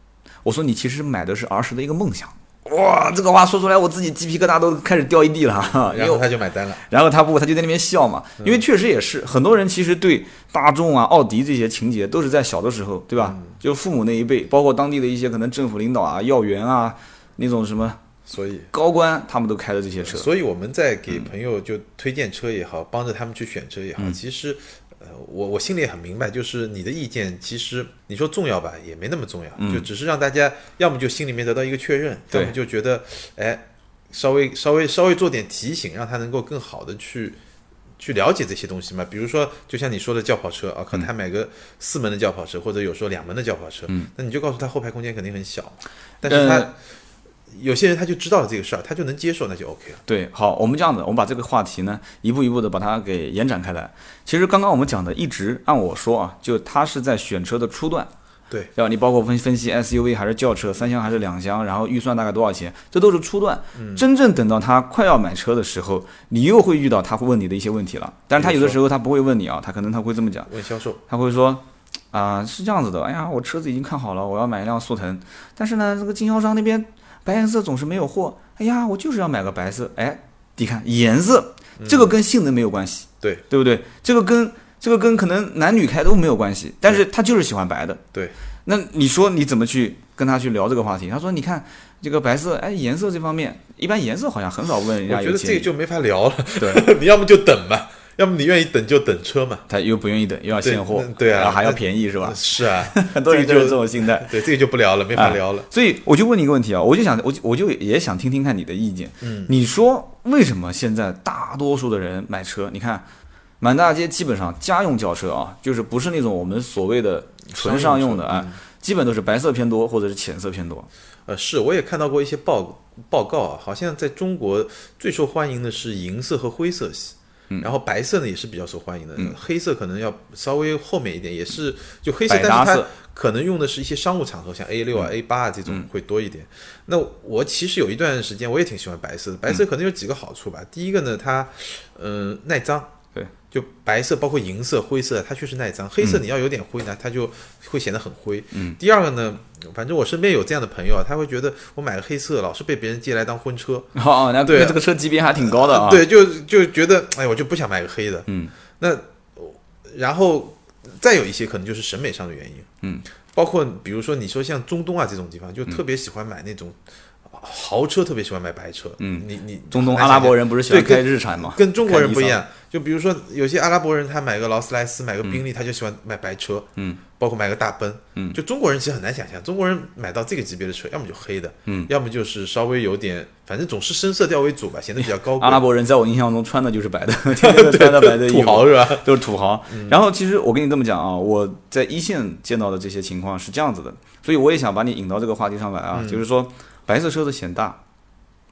我说：“你其实买的是儿时的一个梦想。”哇，这个话说出来，我自己鸡皮疙瘩都开始掉一地了。哈，因为然后嗯他就买单了，然后他不，他就在那边笑嘛，因为确实也是很多人其实对大众啊、奥迪这些情节都是在小的时嗯候，对吧？就父母那一辈，包括当地的一些可能政府领导啊、要员啊，那种什么所以高官他们都开的这些车，嗯所以我们在给朋友就推荐车也好，帮着他们去选车也好，其实，呃，我我心里也很明白，就是你的意见，其实你说重要吧，也没那么重要，就只是让大家要么就心里面得到一个确认，要嗯对么就觉得，哎，稍微稍微稍微做点提醒，让他能够更好的去。去了解这些东西嘛，比如说，就像你说的轿跑车嗯啊，可能他买个四门的轿跑车，或者有时候两门的轿跑车，嗯那你就告诉他后排空间肯定很小嘛，但呃是他、有些人他就知道了这个事儿，他就能接受，那就 OK 了。对，好，我们这样子，我们把这个话题呢，一步一步的把它给延展开来。其实刚刚我们讲的，一直按我说啊，就它是在选车的初段，对，要你包括分分析 SUV 还是轿车，三厢还是两厢，然后预算大概多少钱，这都是初段。真正等到他快要买车的时候，你又会遇到他会问你的一些问题了。但是他有的时候他不会问你啊，他可能他会这么讲，问销售，他会说。啊、是这样子的，哎呀，我车子已经看好了，我要买一辆速腾，但是呢，这个经销商那边白颜色总是没有货，哎呀，我就是要买个白色，哎，你看颜色，这个跟性能没有关系，嗯对对不对？这个跟这个跟可能男女开都没有关系，但是他就是喜欢白的，对，那你说你怎么去跟他去聊这个话题？他说：“你看这个白色，哎，颜色这方面，一般颜色好像很少问人我家觉有得这建个议。就没法聊了。对， 你要么就等嘛，要么你愿意等就等车嘛。他又不愿意等，又要现货对那，对啊然后还要那便宜，是 吧？是啊， 很多人就这个是就这种心态。对，这个就不聊了，没法聊了。所以我就问你一个问题啊，我就想，我就我就也想听听看你的意见。嗯，你说为什么现在大多数的人买车？你看，满大街基本上家用轿车啊，就是不是那种我们所谓的纯商用的嗯啊，基本都是白色偏多或者是浅色偏多。呃，是，我也看到过一些报报告啊，好像在中国最受欢迎的是银色和灰色系。嗯然后白色呢也是比较受欢迎的，黑色可能要稍微后面一点，也是就黑色，百但搭是它色可能用的是一些商务场合，像 A 六啊、A 八啊这种会多一点。那我其实有一段时间我也挺喜欢白色的，白色可能有几个好处吧。第一个呢，它嗯、呃耐脏，对，就白色包括银色、灰色，它确实耐脏。黑色你要有点灰呢，它就会显得很灰。嗯。第二个呢，反正我身边有这样的朋友啊，他会觉得我买了黑色，老是被别人借来当婚车， 哦，那对啊那这个车级别还挺高的啊。对，就就觉得哎，我就不想买个黑的。嗯，那然后再有一些可能就是审美上的原因。嗯，包括比如说你说像中东啊这种地方，就特别喜欢买那种豪车，特别喜欢买白车。嗯，你你中东很难阿拉想象伯人不是喜欢对开跟日产吗？跟中国人不一看样，就比如说有些阿拉伯人他买个劳斯莱斯，买个宾利，他就喜欢买白车，嗯，包括买个大奔，嗯就中国人其实很难想象，中国人买到这个级别的车，要么就黑的，嗯，要么就是稍微有点，反正总是深色调为主吧，显得比较高贵，阿拉伯人在我印象中穿的就是 白的，天天都穿的白的衣服，土豪是吧？ 都是土豪。然后其实我跟你这么讲啊，我在一线见到的这些情况是这样子的，所以我也想把你引到这个话题上来嗯啊，就是说白色车子显大，